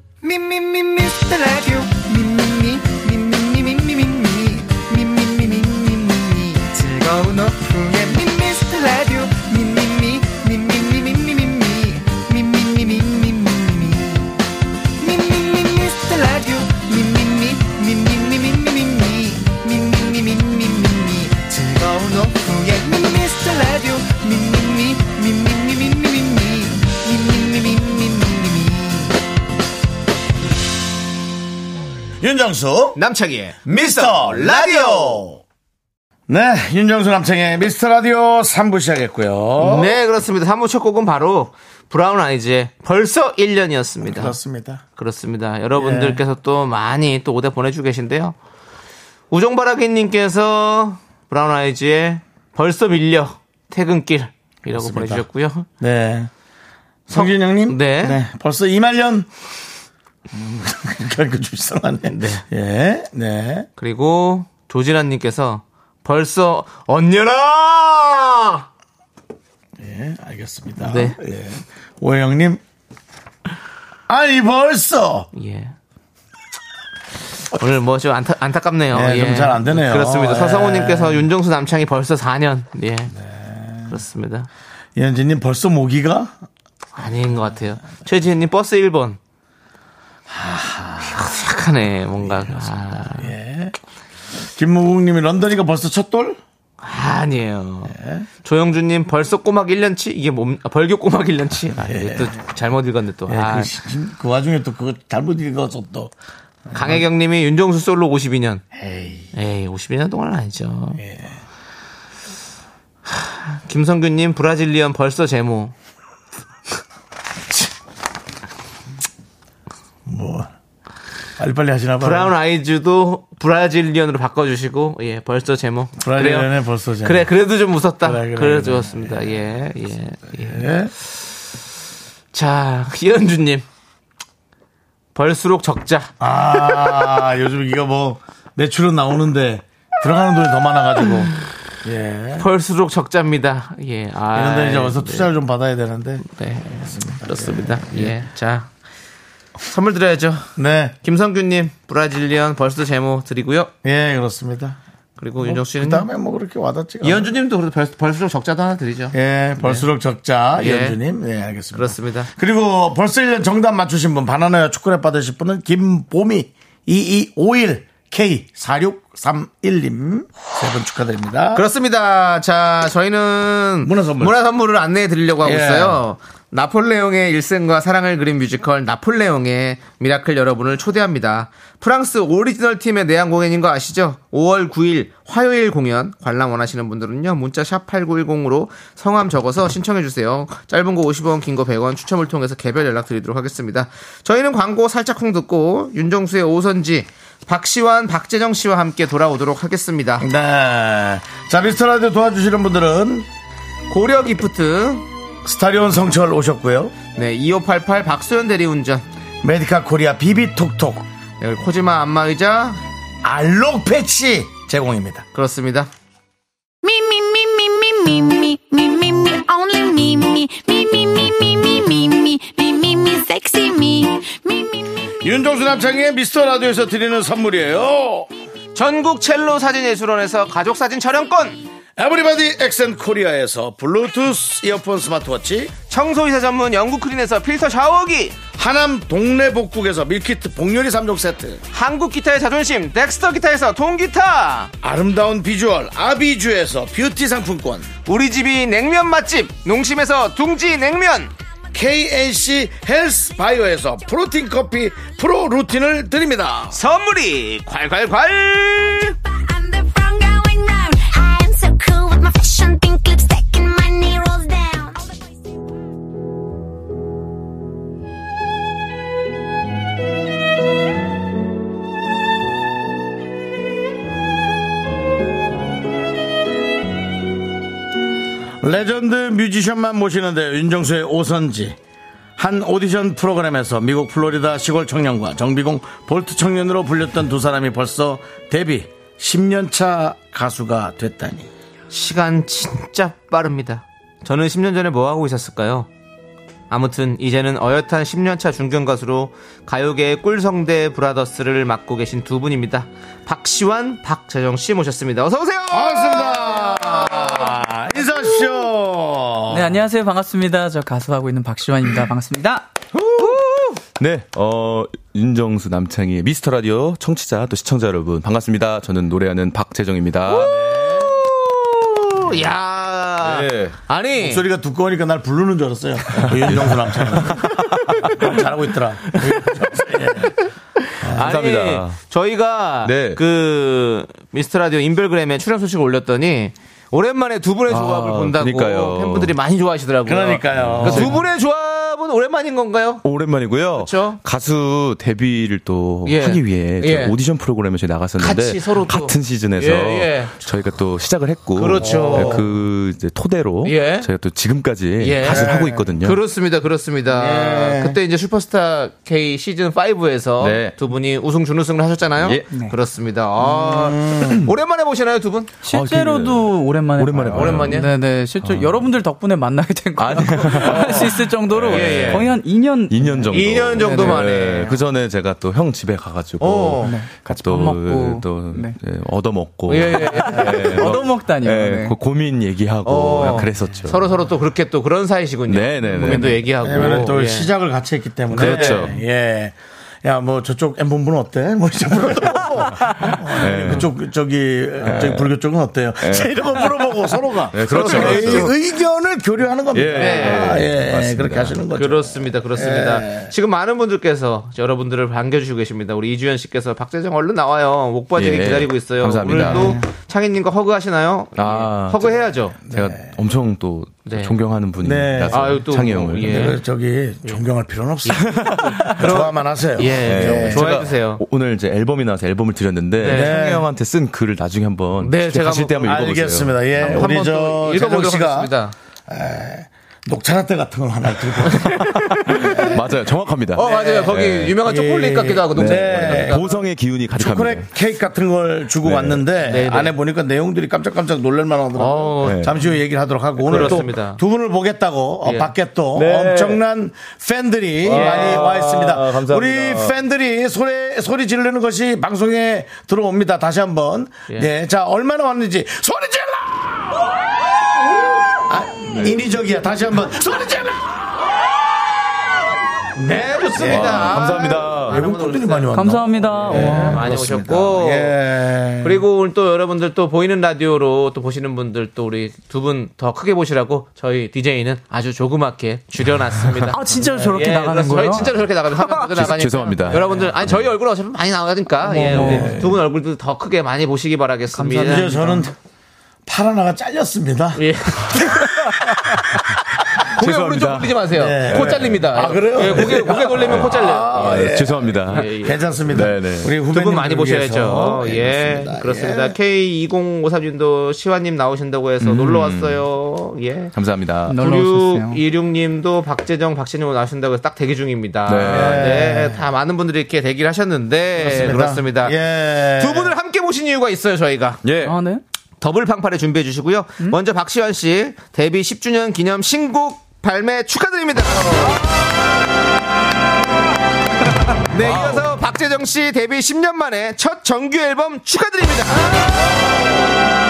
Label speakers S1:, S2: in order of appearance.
S1: 미미미 미스터 라디오 미미미 미미미 미미미 미미미 미미미 미미미 즐거운 오후에 미스터 라디오 미미미 미미미 미미미 미미미 미미미 미미미
S2: 윤정수
S3: 남창희의
S2: 미스터 라디오. 네, 윤정수 남창의 미스터 라디오 3부 시작했고요.
S3: 네 그렇습니다. 3부 첫 곡은 바로 브라운 아이즈의 벌써 1년이었습니다. 예.
S2: 그렇습니다.
S3: 그렇습니다. 여러분들께서 또 많이 또 오대 보내주고 계신데요. 우종바라기님께서 브라운 아이즈의 벌써 밀려 퇴근길이라고 보내주셨고요.
S2: 네. 성균형님?
S3: 네.
S2: 벌써 이말년. 그러니까 좀 이상하네. 네. 예, 네.
S3: 그리고 조진아님께서 벌써 언녀라!
S2: 네, 알겠습니다.
S3: 네.
S2: 예. 오해영님? 아니, 벌써!
S3: 예. 오늘 뭐 좀 안타, 안타깝네요.
S2: 네,
S3: 예.
S2: 좀잘안 되네요.
S3: 그렇습니다.
S2: 예.
S3: 서성우님께서 윤정수 남창이 벌써 4년. 예. 그렇습니다.
S2: 이현진님 벌써 모기가?
S3: 아닌 것 같아요. 최지혜님 버스 1번. 이거 약하네
S2: 예,
S3: 뭔가. 아,
S2: 김무국님이 런던이가 벌써 첫 돌?
S3: 아니에요.
S2: 예.
S3: 조영준님 벌써 꼬막 1년치 이게 몸 아, 벌교 꼬막 1년치. 아, 이게 또 잘못 읽었네 또.
S2: 예,
S3: 아,
S2: 그, 시- 그 와중에 또 그거 잘못 읽어서 또.
S3: 강혜경님이 윤정수 솔로 52년.
S2: 에이. 예.
S3: 에이 52년 동안은 아니죠. 하, 김성균님 브라질리언 벌써 제모.
S2: 뭐. 빨리빨리 하시나 봐요.
S3: 브라운 아이즈도 브라질리언으로 바꿔주시고 예 벌써 제모.
S2: 브라질리언에
S3: 그래요.
S2: 벌써 제모.
S3: 그래 그래도 좀 웃었다.
S2: 그래,
S3: 그래,
S2: 그래, 그래.
S3: 좋았습니다. 예예 예. 예.
S2: 예.
S3: 자, 희연주님. 벌수록 적자.
S2: 아, 요즘 이거 뭐, 매출은 나오는데, 들어가는 돈이 더 많아가지고. 예.
S3: 벌수록 적자입니다. 예. 아.
S2: 이런데 이제 와서 투자를 좀 받아야 되는데.
S3: 네. 그렇습니다. 예. 자. 선물 드려야죠.
S2: 네.
S3: 김성균님, 브라질리언 벌스 제모 드리고요.
S2: 예, 그렇습니다.
S3: 그리고 윤정 씨는.
S2: 그 다음에 뭐 그렇게 와닿지가. 않아요.
S3: 음. 이현주님도 그래도 벌, 벌수록 적자도 하나 드리죠.
S2: 예, 벌수록 적자.
S3: 예.
S2: 이현주님. 예, 알겠습니다.
S3: 그렇습니다.
S2: 그리고 벌써 1년 정답 맞추신 분, 바나나와 초콜릿 받으실 분은 김보미 2251K4631님. 세 분 축하드립니다.
S3: 그렇습니다. 자, 저희는
S2: 문화 선물.
S3: 을 안내해 드리려고 하고
S2: 예.
S3: 있어요. 나폴레옹의 일생과 사랑을 그린 뮤지컬 나폴레옹의 미라클 여러분을 초대합니다. 프랑스 오리지널 팀의 내한 공연인 거 아시죠? 5월 9일 화요일 공연 관람 원하시는 분들은요. 문자 샵 8910으로 성함 적어서 신청해 주세요. 짧은 거 50원, 긴 거 100원 추첨을 통해서 개별 연락 드리도록 하겠습니다. 저희는 광고 살짝 콩 듣고 윤정수의 오선지 박시환, 박재정 씨와 함께 돌아오도록 하겠습니다.
S2: 네. 자, 미스터 라디오 도와주시는 분들은
S3: 고려 기프트,
S2: 스타리온 성철 오셨고요.
S3: 네, 2588 박소연 대리운전,
S2: 메디카 코리아 비비톡톡
S3: 네, 그리고 코지마 안마의자,
S2: 알록 패치 제공입니다.
S3: 그렇습니다.
S4: 미미미미미미미미미미 only 미미미미미미미미미미미 섹시 미
S2: 윤종수 남창의 미스터 라디오에서 드리는 선물이에요.
S3: 전국 첼로 사진예술원에서 가족사진 촬영권!
S2: 에브리바디 엑센 코리아에서 블루투스 이어폰 스마트워치
S3: 청소이사 전문 영국 크린에서 필터 샤워기
S2: 하남 동네 복국에서 밀키트 복요리 3종 세트
S3: 한국 기타의 자존심 덱스터 기타에서 통기타
S2: 아름다운 비주얼 아비주에서 뷰티 상품권
S3: 우리 집이 냉면 맛집 농심에서 둥지 냉면
S2: KNC 헬스 바이오에서 프로틴 커피 프로 루틴을 드립니다
S3: 선물이 콸콸콸
S4: I'm the front going round. I am so cool with my fashion, pink lipstick, and my knee rolls down.
S2: 레전드 뮤지션만 모시는데 윤정수의 오선지 한 오디션 프로그램에서 미국 플로리다 시골 청년과 정비공 볼트 청년으로 불렸던 두 사람이 벌써 데뷔 10년차 가수가 됐다니
S3: 시간 진짜 빠릅니다. 저는 10년 전에 뭐 하고 있었을까요? 아무튼 이제는 어엿한 10년차 중견 가수로 가요계의 꿀성대 브라더스를 맡고 계신 두 분입니다. 박시환, 박재정 씨 모셨습니다. 어서 오세요.
S2: 반갑습니다
S5: 아,
S2: 인사하십시오
S6: 네, 안녕하세요. 반갑습니다. 저 가수하고 있는 박시환입니다. 반갑습니다.
S5: 네, 어, 윤정수 남창희의 미스터 라디오 청취자 또 시청자 여러분 반갑습니다. 저는 노래하는 박재정입니다.
S3: 오, 야.
S5: 네.
S3: 아니
S2: 목소리가 두꺼우니까 날 부르는 줄 알았어요 그 윤정수 남창이 잘하고 있더라
S5: 감사합니다.
S3: 아니, 저희가
S5: 네.
S3: 그 미스터 라디오 인별그램에 출연 소식을 올렸더니 오랜만에 두 분의 조합을 본다고
S5: 아, 그러니까요.
S3: 팬분들이 많이 좋아하시더라고요.
S2: 그러니까요.
S3: 그러니까 두 분의 조합은 오랜만인 건가요?
S5: 오랜만이고요.
S3: 그쵸?
S5: 가수 데뷔를 또
S3: 예.
S5: 하기 위해 저희
S3: 예.
S5: 오디션 프로그램에 저희 나갔었는데
S3: 같이 서로 또.
S5: 같은 시즌에서
S3: 예, 예.
S5: 저희가 또 시작을 했고
S3: 그렇죠.
S5: 네, 그 이제 토대로
S3: 예.
S5: 저희가 또 지금까지
S3: 예.
S5: 가수를 하고 있거든요.
S3: 그렇습니다, 그렇습니다.
S2: 예.
S3: 그때 이제 슈퍼스타 K 시즌 5에서
S5: 네.
S3: 두 분이 우승 준우승을 하셨잖아요.
S5: 예.
S2: 네.
S3: 그렇습니다. 아,
S2: 음.
S3: 오랜만에 보시나요, 두 분?
S6: 실제로도 오랜만에
S5: 오랜만에 봐요.
S3: 오랜만이야?
S6: 네네. 실제 로 여러분들 덕분에 만나게 된 거예요. 할 수 있을 정도로
S3: 예, 예.
S6: 거의 한 2년
S5: 2년 정도.
S3: 2년 정도
S6: 네네.
S3: 만에.
S5: 그 전에 제가 또 형 집에 가가지고
S3: 어.
S5: 같이
S6: 밥 먹고.
S5: 또
S6: 네.
S5: 예, 얻어먹고
S3: 예, 예, 예.
S5: 네,
S6: 얻어먹다니요.
S5: 예,
S6: 네.
S5: 그 고민 얘기하고
S3: 어.
S5: 그랬었죠.
S3: 서로 서로 또 그렇게 또 그런 사이시군요.
S5: 네네네.
S3: 고민도 얘기하고.
S2: 왜냐면 또
S3: 예.
S2: 시작을 같이 했기 때문에
S5: 그렇죠.
S2: 예. 야, 뭐 저쪽 엠본부는 어때? 뭐 이제 물어보고
S5: 네.
S2: 어, 그쪽 저기 저기 불교 쪽은 어때요? 이런 거 물어보고 서로가
S5: 네, 그렇죠,
S2: 서로
S5: 그렇죠.
S2: 의- 의견을 교류하는 겁니다.
S5: 예, 예,
S2: 아, 예,
S5: 맞습니다.
S2: 그렇게 하시는 거죠.
S3: 그렇습니다, 그렇습니다.
S2: 예.
S3: 지금 많은 분들께서 여러분들을 반겨주시고 계십니다. 우리 이주연 씨께서 박재정 얼른 나와요. 목바지를
S5: 예.
S3: 기다리고 있어요.
S5: 감사합니다.
S3: 오늘도
S2: 예.
S3: 창희님과 허그 하시나요?
S5: 아,
S3: 허그 해야죠.
S5: 제가 엄청 또
S3: 네.
S5: 존경하는 분이라서
S3: 아유, 또
S5: 창희 형을
S3: 예.
S2: 네, 저기 존경할 필요는 없어요. 좋아만 하세요.
S3: 예,
S2: 예.
S3: 좋아해 주세요.
S5: 오- 오늘 이제 앨범이 나와서 앨범을 드렸는데
S3: 네.
S5: 창희 형한테 쓴 글을 나중에 한번
S3: 네,
S5: 네,
S3: 제가
S5: 제가 가실 때 한번 읽어보세요.
S2: 알겠습니다. 예, 우리
S3: 한번
S2: 저
S3: 또
S2: 재정
S3: 읽어보도록
S2: 씨가
S3: 하겠습니다.
S2: 녹차라떼 같은 걸 하나 들고
S5: 맞아요, 정확합니다.
S3: 어 맞아요. 거기
S5: 예.
S3: 유명한 초콜릿 같기도 하고 농사.
S2: 네.
S5: 보성의 기운이 가득합니다.
S2: 초콜릿 케이크 같은 걸 주고 왔는데 안에 보니까 내용들이 깜짝깜짝 놀랄만 하더라고요.
S3: 어,
S5: 네.
S2: 잠시 후에 얘기를 하도록 하고 오늘 또
S3: 그렇습니다.
S2: 두 분을 보겠다고 어,
S3: 예.
S2: 밖에 또 엄청난 팬들이 많이 와 있습니다.
S5: 감사합니다.
S2: 우리 팬들이 소리 소리 지르는 것이 방송에 들어옵니다. 다시 한번 예. 자 얼마나 왔는지 소리 질러. 아, 인위적이야. 다시 한번 소리 질러.
S3: 네 좋습니다.
S5: 와, 아, 감사합니다.
S2: 외국 분들이 많이 왔나?
S6: 감사합니다. 와.
S3: 많이
S2: 그렇습니다.
S3: 오셨고.
S2: 예.
S3: 네. 그리고 오늘 또 여러분들 또 보이는 라디오로 또 보시는 분들 또 우리 두 분 더 크게 보시라고 저희 DJ는 아주 조그맣게 줄여놨습니다.
S6: 아, 진짜로 저렇게
S3: 예,
S6: 나가는
S3: 그래서
S6: 거예요?
S3: 저희 진짜로 저렇게 나가는 화면도
S5: 죄송-
S3: 나가니까
S5: 죄송합니다. 네.
S3: 여러분들 아니 저희 얼굴 어차피 많이 나가니까 예, 우리 두 분 얼굴도 더 크게 많이 보시기 바라겠습니다.
S2: 이제 저는 팔 하나가 잘렸습니다.
S3: 예. 고개
S5: 죄송합니다.
S3: 오른쪽 돌리지 마세요.
S2: 예.
S3: 코 잘립니다.
S2: 아, 그래요?
S3: 예, 고개 고개 돌리면 코 잘려.
S5: 아, 예, 죄송합니다.
S3: 예, 예.
S2: 괜찮습니다.
S5: 네네.
S2: 우리 후배님
S3: 두 분 많이 보셔야죠.
S2: 네,
S3: 예, 그렇습니다. K2053님도 시화님 나오신다고
S5: 음.
S3: 해서 놀러 왔어요. 예.
S5: 감사합니다.
S6: 놀러 오셨어요.
S3: 9626님도 박재정, 박신영 나오신다고 해서 딱 대기 중입니다.
S5: 네.
S3: 네. 다 많은 분들이 이렇게 대기를 하셨는데. 네, 그렇습니다.
S2: 예.
S3: 두 분을 함께 모신 이유가 있어요, 저희가.
S5: 예.
S6: 아, 네.
S3: 더블 팡파를 준비해 주시고요. 먼저 박시환 씨, 데뷔 10주년 기념 신곡 발매 축하드립니다. 네, 이어서 박재정 씨 데뷔 10년 만에 첫 정규 앨범 축하드립니다.